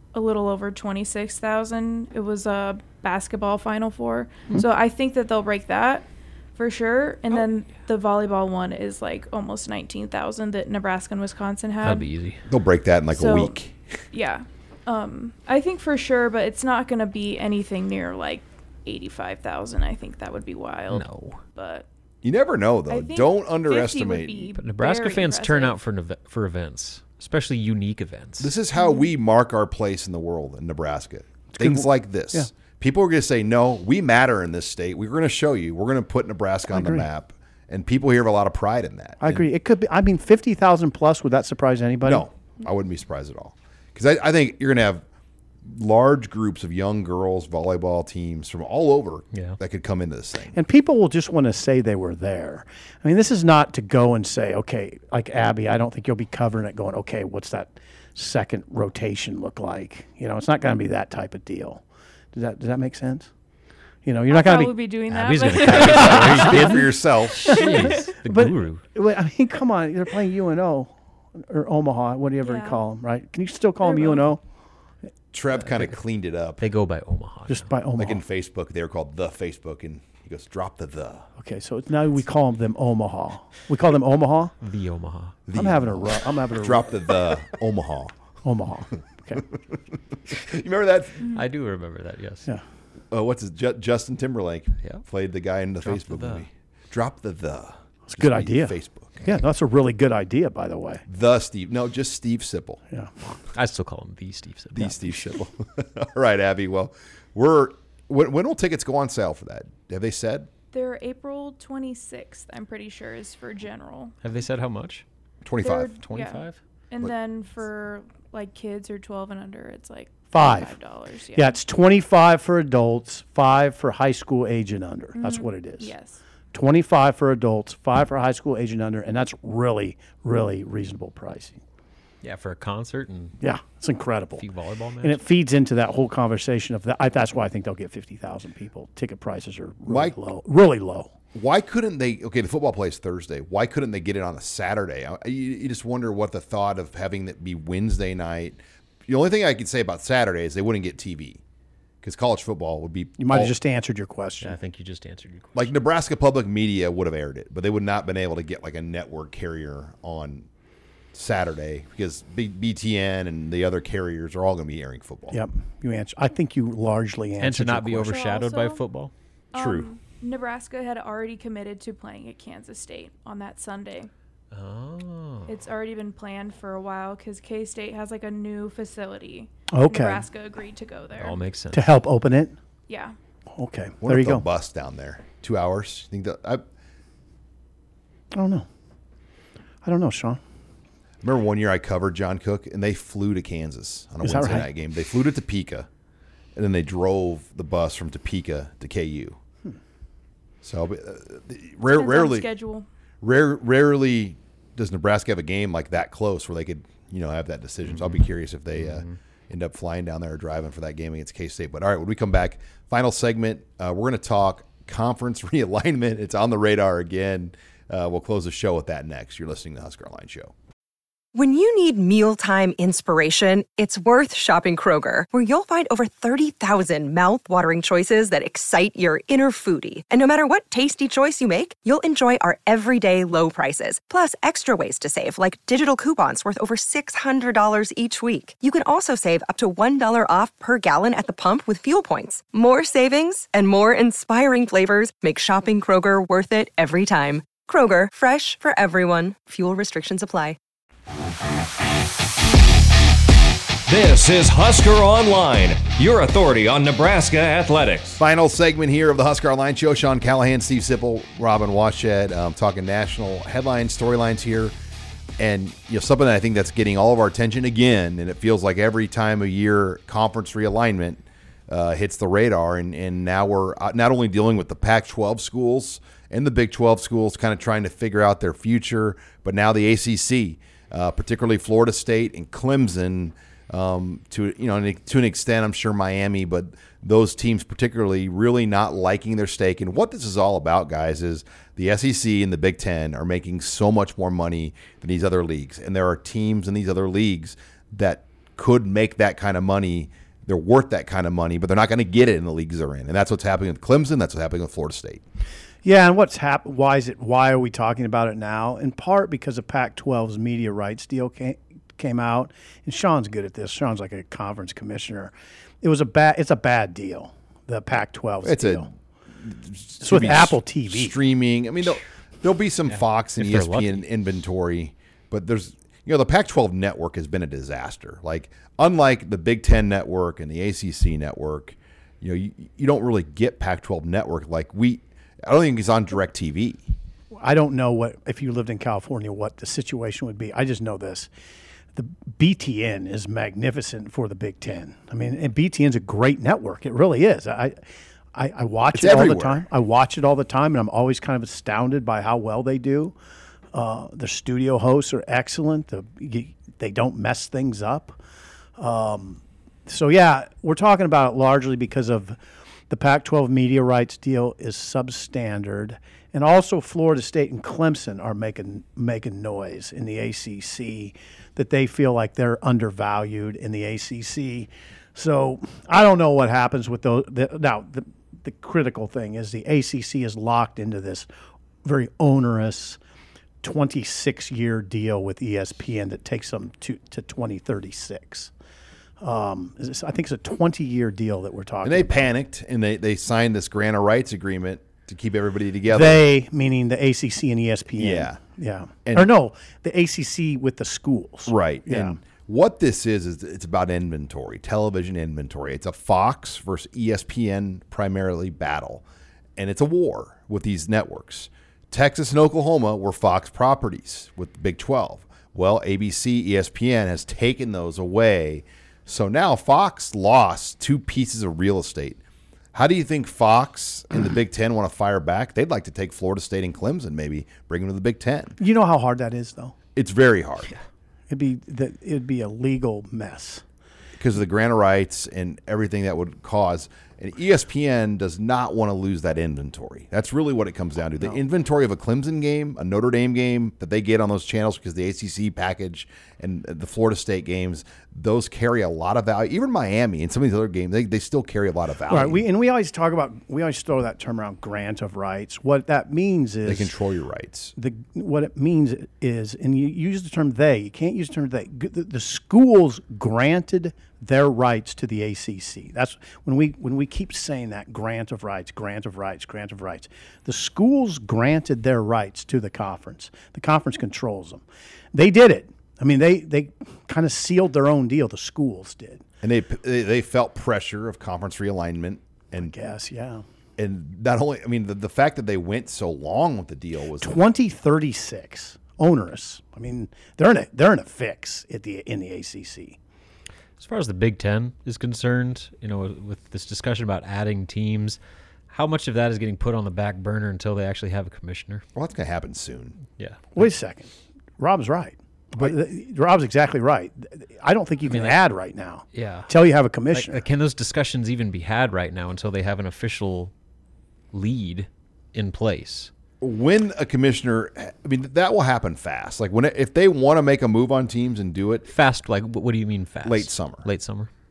a little over twenty six thousand. It was a basketball Final 4 Hmm. so I think that they'll break that for sure. Oh, And then the volleyball one is like almost nineteen thousand that Nebraska and Wisconsin had. That'd be easy. they'll break that in like a so- week. Yeah, um, I think for sure, but it's not gonna be anything near like eighty five thousand. I think that would be wild. No. but You never know though. I think Don't 50 would underestimate. be But Nebraska very fans turn impressive. out for neve- for events, especially unique events. This is how we mark our place in the world in Nebraska. Things like this. People are going to say, no, we matter in this state. We're going to show you. We're going to put Nebraska on the map. And people here have a lot of pride in that. I agree. It could be. I mean, fifty thousand plus. Would that surprise anybody? No, I wouldn't be surprised at all. Because I, I think you're going to have large groups of young girls volleyball teams from all over Yeah. that could come into this thing. And people will just want to say they were there. I mean, this is not to go and say, okay, like Abby, I don't think you'll be covering it going, okay, what's that second rotation look like? You know, it's not going to be that type of deal. Does that does that make sense? You know, you're not going probably to be. be doing that. Abby's but- gonna cut it. Speak for yourself. Jeez, the But- guru. Well, I mean, come on, they're playing UNO or Omaha, whatever you Yeah. call them, right? Can you still call them They're both- UNO Trev kind of cleaned it up. They go by Omaha. just by Omaha? Like in Facebook, they were called the Facebook, and he goes, "Drop the the." okay, so now we call them Omaha. We call them Omaha. now. the Omaha. I'm having a rough. I'm having a rough Drop the the Omaha. Omaha. Okay. You remember that? Mm-hmm. I do remember that. Yes. Yeah. Uh, what's his, Ju- Justin Timberlake Yeah. played the guy in the Drop the Facebook the. movie. Drop the the. It's a good idea. Facebook. Yeah, that's a really good idea, by the way. The Steve. No, just Steve Sipple. Yeah. I still call him the Steve. Sibley. The Steve Sipple. All right, Abby. Well, we're when, when will tickets go on sale for that? Have they said They're April 26th, I'm pretty sure, is for general. Have they said how much? twenty They're- five? yeah. 25? And then for like kids or 12 and under, it's like Five. dollars Yeah. Yeah, it's 25 for adults, 5 for high school age and under. That's what it is. Yes. 25 for adults, 5 for high school age and under, and that's really really reasonable pricing. Yeah, for a concert and Yeah, it's incredible. a few volleyball And it matches. feeds into that whole conversation of that. I, that's why I think they'll get 50,000 people. Ticket prices are really Mike- low. Really low. Why couldn't they? Okay, the football plays Thursday. Why couldn't they get it on a Saturday? I- You, you just wonder what the thought of having it be Wednesday night. The only thing I could say about Saturday is they wouldn't get TV because college football would be. You might all- have just answered your question. I think you just answered your question. like Nebraska Public Media would have aired it, but they would not been able to get like a network carrier on Saturday because B- BTN and the other carriers are all going to be airing football. Yep, you answer. I think you largely answered. and to your not be question. overshadowed by also- football. True. Nebraska had already committed to playing at Kansas State on that Sunday. Oh. It's already been planned for a while because K State has like a new facility. Okay. Nebraska agreed to go there. All makes sense. to help open it. yeah. Okay, Wonder there if you they'll go. Bus down there two hours. Think that I I don't know. I don't know, Sean. remember one year I covered John Cook and they flew to Kansas on a Is that Wednesday right? night game. They flew to Topeka and then they drove the bus from Topeka to KU. Hmm. So but, uh, rare, Depends on rarely schedule. rare, rarely does Nebraska have a game like that close where they could, you know, have that decision. So I'll be curious if they uh, end up flying down there or driving for that game against K State. But all right, when we come back, final segment, uh, we're going to talk conference realignment. It's on the radar again. Uh, we'll close the show with that next. You're listening to the Husker Line Show. When you need mealtime inspiration, it's worth shopping Kroger, where you'll find over 30,000 mouthwatering choices that excite your inner foodie. And no matter what tasty choice you make, you'll enjoy our everyday low prices, plus extra ways to save, like digital coupons worth over $600 each week. You can also save up to $1 off per gallon at the pump with fuel points. More savings and more inspiring flavors make shopping Kroger worth it every time. Kroger, fresh for everyone. Fuel restrictions apply. This is Husker Online, your authority on Nebraska athletics. Final segment here of the Husker Line Show. Sean Callahan, Steve Sipple, Robin Washed, um, talking national headlines, storylines here. And you know something that I think that's getting all of our attention again, and it feels like every time of year conference realignment uh, hits the radar, and, and now we're uh, not only dealing with the Pac-12 schools and the Big 12 schools kind of trying to figure out their future, but now the ACC, uh, particularly Florida State and Clemson, um, to you know an- to an extent. I'm sure Miami, but those teams particularly really not liking their stake. And what this is all about, guys, is the SEC and the Big Ten are making so much more money than these other leagues, and there are teams in these other leagues that could make that kind of money. They're worth that kind of money, but they're not going to get it in the leagues they're in, and that's what's happening with Clemson. That's what's happening with Florida State. Yeah, and what's hap- Why is it? Why are we talking about it now? In part because of Pac-12's media rights deal came, came out, and Sean's good at this. Sean's like a conference commissioner. It was a bad. It's a bad deal. The Pac-12. It's a- deal. it's with be Apple s- TV. streaming. I mean, there'll, there'll be some Fox and E if they're ESPN inventory, but there's you know the Pac-12 network has been a disaster. Like unlike the Big Ten network and the ACC network, you know you, you don't really get Pac-12 network like we. I don't think it's on Direct TV. I don't know what if you lived in California what the situation would be. I just know this. The BTN is magnificent for the Big Ten. I mean, and BTN's a great network. It really is. I I, I watch It's it all everywhere. the time. I watch it all the time, and I'm always kind of astounded by how well they do. Uh, the studio hosts are excellent. The, they don't mess things up. Um, so yeah, we're talking about it largely because of the Pac-12 media rights deal is substandard, and also Florida State and Clemson are making making noise in the ACC that they feel like they're undervalued in the ACC. So I don't know what happens with those. The, now the, the critical thing is the ACC is locked into this very onerous 26 year deal with E ESPN that takes them to, to 2036. Um, is this- I think it's a 20 year deal that we're And talking they panicked and they they signed this grant of rights agreement to keep everybody together. They, meaning the ACC and E ESPN. Yeah. Yeah. And- or no, the ACC with the schools. Right. Yeah. And what this is is it's about inventory, television inventory. It's a Fox versus E ESPN primarily battle, and it's a war with these networks. Texas and Oklahoma were Fox properties with the Big 12. Well, ABC, ESPN has taken those away. So now Fox lost two pieces of real estate. How do you think Fox and the Big 10 want to fire back? They'd like to take Florida State and Clemson maybe, bring them to the Big 10. You know how hard that is, though? It's very hard. It'd be, the, it'd be a legal mess. because of the grant of rights and everything that would cause. And E ESPN does not want to lose that inventory. That's really what it comes down to. The inventory of a Clemson game, a Notre Dame game that they get on those channels because the ACC package and the Florida State games, those carry a lot of value. Even Miami and some of these other games, they, they still carry a lot of value. Right. We, and we always talk about, we always throw that term around grant of rights. What that means is they control your rights. the what it means is, and you use the term they. You can't use the term they. G- The, the schools granted their rights to the ACC. That's when we when we keep saying that grant of rights, grant of rights, grant of rights. The schools granted their rights to the conference. The conference controls them. They did it. I mean, they they kind of sealed their own deal. The schools did. And they, they they felt pressure of conference realignment and Yes. Yeah. and not only I mean the, the fact that they went so long with the deal was 2036 onerous. I mean, they're in a they're in a fix at the in the ACC. As far as the Big Ten is concerned, you know, with, with this discussion about adding teams, how much of that is getting put on the back burner until they actually have a commissioner? well that's gonna happen soon. Yeah. Wait a second. Rob's right. But Rob's exactly right. I don't think you can add right now. Yeah. Till you have a Like, commissioner. like, can those discussions even be had right now until they have an official lead in place? when a commissioner, I mean, that will happen fast. Like when if they want to make a move on teams and do it, Fast, like, wh- what do you mean fast? Late summer. Late summer.